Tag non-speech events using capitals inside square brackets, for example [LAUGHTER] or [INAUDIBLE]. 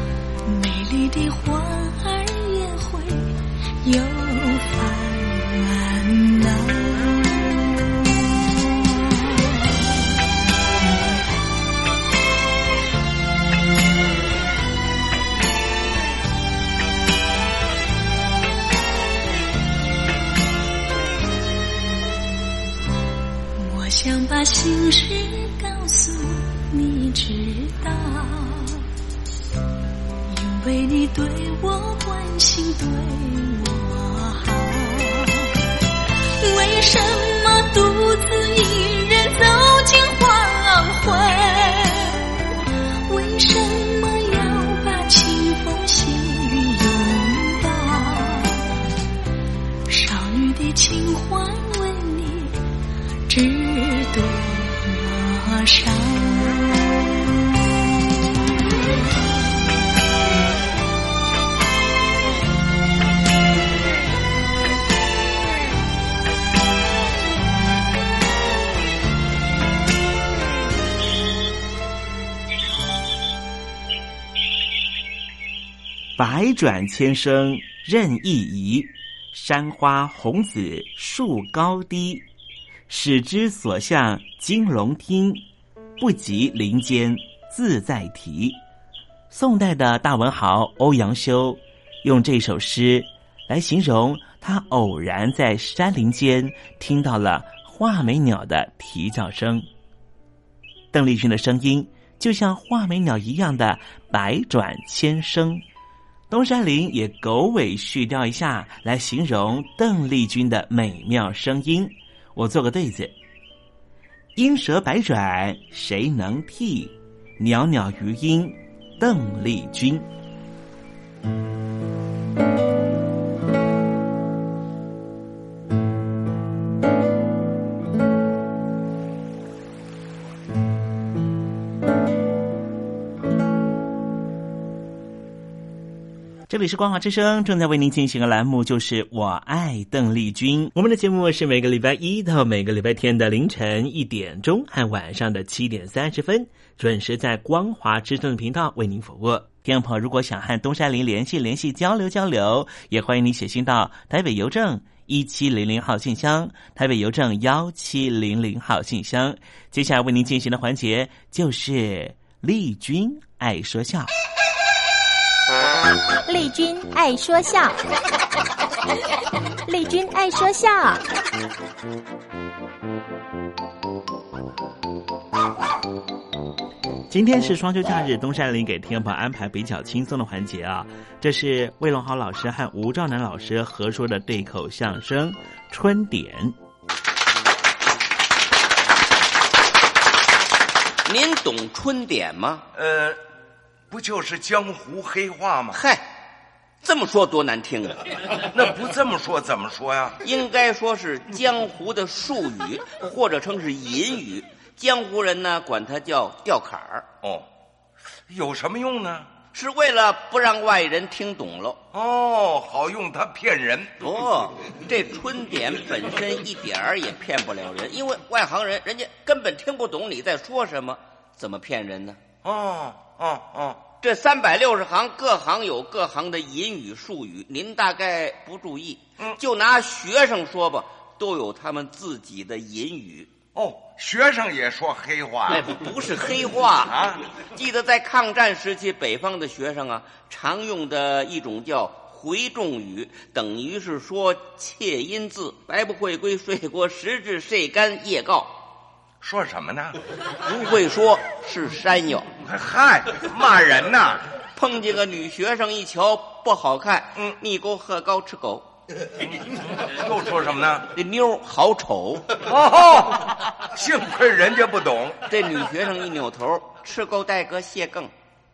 美丽的花儿也会有烦恼。我想把心事告诉你，知道。因为你对我关心，对我好。为什么独自一人走进黄昏？为什么要把清风细雨拥抱？少女的情话为你值多少？百转千声任意移，山花红紫树高低。始之所向金龙听，不及林间自在啼。宋代的大文豪欧阳修用这首诗来形容他偶然在山林间听到了画眉鸟的啼叫声。邓丽君的声音就像画眉鸟一样的百转千声。东山林也狗尾续貂一下来形容邓丽君的美妙声音。我做个对子：鹰蛇百转谁能替？袅袅余音，邓丽君。这里是光华之声，正在为您进行的栏目就是《我爱邓丽君》。我们的节目是每个礼拜一到每个礼拜天的凌晨一点钟和晚上的七点三十分，准时在光华之声的频道为您服务。听众朋友，如果想和东山林联系联系、交流交流，也欢迎你写信到台北邮政一七零零号信箱，台北邮政幺七零零号信箱。接下来为您进行的环节就是丽君爱说笑。丽君爱说笑，丽君爱说笑。今天是双休假日，东山林给天宝安排比较轻松的环节啊。这是魏龙豪老师和吴兆南老师合说的对口相声《春点》。您懂春点吗？呃，不就是江湖黑话吗？嗨，这么说多难听啊！ [LAUGHS] 那不这么说怎么说呀？应该说是江湖的术语，或者称是隐语。江湖人呢，管它叫吊坎儿，哦，有什么用呢？是为了不让外人听懂喽。哦，好用它骗人。 [LAUGHS] 哦，这春点本身一点儿也骗不了人，因为外行人人家根本听不懂你在说什么，怎么骗人呢？哦哦哦，这三百六十行，各行有各行的隐语术语，您大概不注意。嗯就拿学生说吧，都有他们自己的隐语，哦，学生也说黑话那不是黑话啊。记得在抗战时期，北方的学生啊，常用的一种叫回众语，等于是说窃音字，白不会归，睡过时至，晒干夜告，说什么呢？不会说是山药。嗨，骂人呐！碰见个女学生一瞧不好看，嗯你给我喝高吃狗，又说什么呢？这妞儿好丑。哦，幸亏人家不懂。这女学生一扭头，吃够带个谢更，